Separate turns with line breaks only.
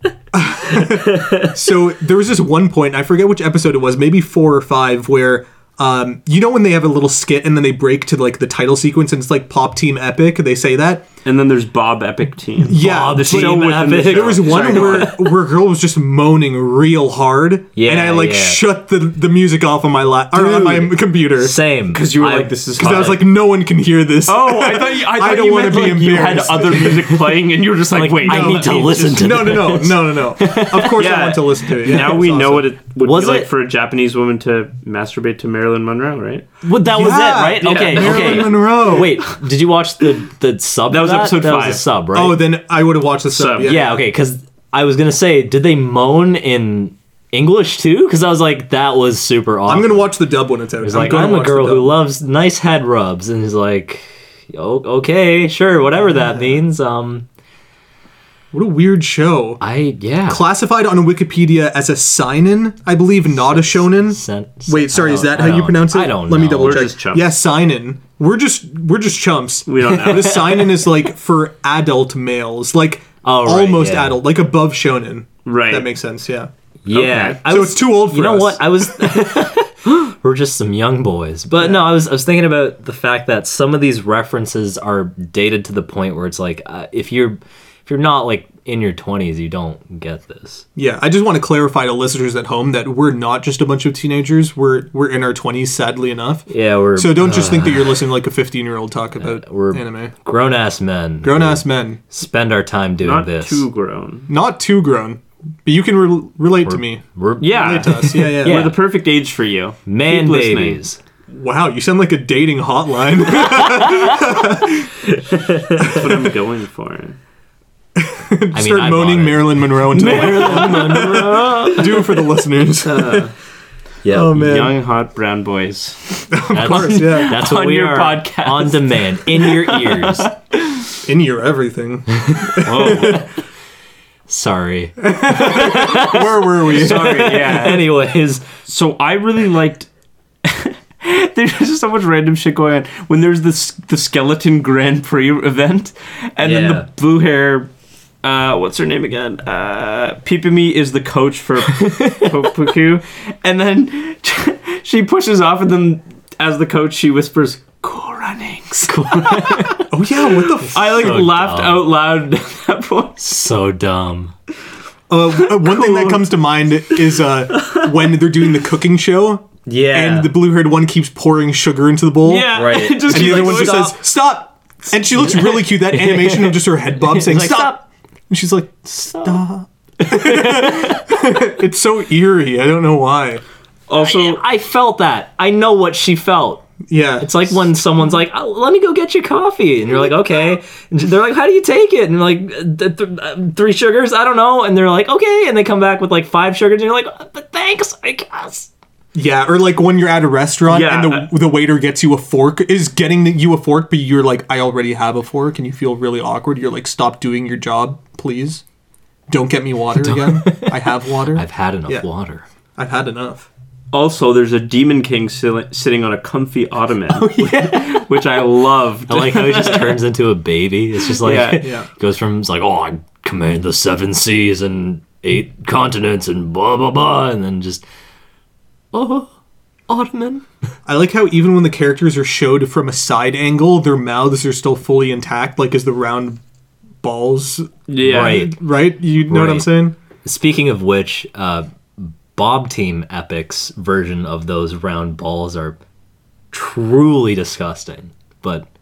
So there was this one point I forget which episode it was, maybe four or five, where um, you know when they have a little skit and then they break to like the title sequence and it's like Pop Team Epic. They say that.
And then there's Bob Epic Team.
Yeah,
Bob
but
Team
show within the
Epic.
show.
There was one
Sorry, go
where where a girl was just moaning real hard,
Yeah,
and I like
yeah.
shut the, the music off on my la- or on my
Dude.
computer because
Same.
Because you were
I-
like, this is.
I was like, no one can hear this.
oh, I thought you, I, thought
don't
you
wanna
meant,
be
like, You had
embarrassed.
other music playing, and you were just like,
Like,
wait,
I
no,
need to
it's
listen
just-
to
no, no, no, no, no, no. Of course, I want to listen to it. Yeah,
now
it's
we know
awesome.
what it would
Was
be like
it-
for a Japanese woman to masturbate to Marilyn Monroe, right?
Well, that was it,
Yeah,
right?
yeah.
Okay,
Marilyn
okay.
Monroe.
Oh, Wait, did you watch the the sub?
That was
for
episode
that
five.
was a sub, right?
Oh, then I would have watched the sub.
Sub,
Yeah.
yeah. Okay, because I was gonna say, did they moan in English too? Because I was like, that was super awesome.
I'm gonna watch the dub when it's out.
It's like
gonna
I'm a
watch the
girl
dub.
who loves nice head rubs, and he's like, "O- okay, sure, whatever that means. Um,
What a weird show.
I yeah.
Classified on Wikipedia as a seinen, I believe, not a shonen.
Sen-
Wait, sorry,
I
is
don't-
that
I
how you
don't-
pronounce it?
I don't
Let me
know.
double
We're
check.
just chumps.
Yeah, seinen. We're just we're just chumps.
We don't know.
the seinen is like for adult males, like
Oh, right,
almost
yeah.
adult, like above shonen.
Right.
That makes sense. Yeah.
yeah.
Okay.
I
So
was-
it's too old for
you know
us.
what? I was. we're just some young boys, but no, I was. I was thinking about the fact that some of these references are dated to the point where it's like, uh, if you're, if you're not like in your twenties, you don't get this.
Yeah, I just want to clarify to listeners at home that we're not just a bunch of teenagers. We're we're in our twenties, sadly enough.
Yeah, we're uh,
So don't just think that you're listening to like a 15 year old talk about
we're-
anime.
grown ass men.
Grown ass men,
spend our time doing
Not
this.
too grown.
not too grown, but you can re- relate to me.
We're,
Yeah.
Relate to us. Yeah, yeah.
We're the perfect age for you.
man
Keep listening.
babies.
Wow, you sound like a dating hotline.
That's what I'm going for.
I mean,
Start
I
moaning
bought it.
Marilyn Monroe into the Do it for the listeners.
Yeah,
oh man.
Young, hot, brown boys.
that's,
course, yeah.
That's what
On
we
your
are
podcast.
on demand in your ears.
In your everything.
Whoa.
Sorry.
Where were we?
Sorry, yeah.
Anyways,
So I really liked. There's just so much random shit going on. When there's this the skeleton Grand Prix event, and then
Yeah.
the blue hair, uh, what's her name again? Uh, Pipimi is the coach for Popuku, and then she pushes off, and then as the coach, she whispers "Koranings."
Oh yeah, what the f-
I like
So
laughed
dumb.
out loud at that point.
so dumb.
uh, one thing that comes to mind is uh, when they're doing the cooking show
Yeah.
and the blue haired one keeps pouring sugar into the bowl.
Yeah,
Right.
it just
And the
keeps
other one
going
just
on.
says, Stop! And she looks really cute. That animation of just her head bob saying,
like,
Stop! And she's like,
Stop.
It's so eerie. I don't know why.
also.
I felt that. I know what she felt.
Yeah.
It's like when someone's like, oh, "Let me go get you coffee," and you're like, "Okay." And they're like, "How do you take it?" And you're like, "Th- th- uh, three sugars, I don't know." And they're like, "Okay," and they come back with like five sugars, and you're like, "But thanks, I guess."
Yeah, or like when you're at a restaurant
Yeah,
and the, the waiter gets you a fork, is getting you a fork, but you're like, I already have a fork, and you feel really awkward. You're like, stop doing your job, please. Don't get me water again. I have water.
I've had enough
Yeah.
water.
I've had enough.
Also, there's a demon king sil- sitting on a comfy ottoman, which I loved.
I like how he just turns into a baby. It's just like
Yeah,
yeah.
goes from it's like, oh, I command the seven seas and eight continents and blah blah blah, and then just oh, Ottoman.
I like how even when the characters are showed from a side angle, their mouths are still fully intact, like as the round balls,
yeah,
Right.
right? You know what I'm
Right.
saying?
Speaking of which, uh, Bob Team Epic's version of those round balls are truly disgusting. But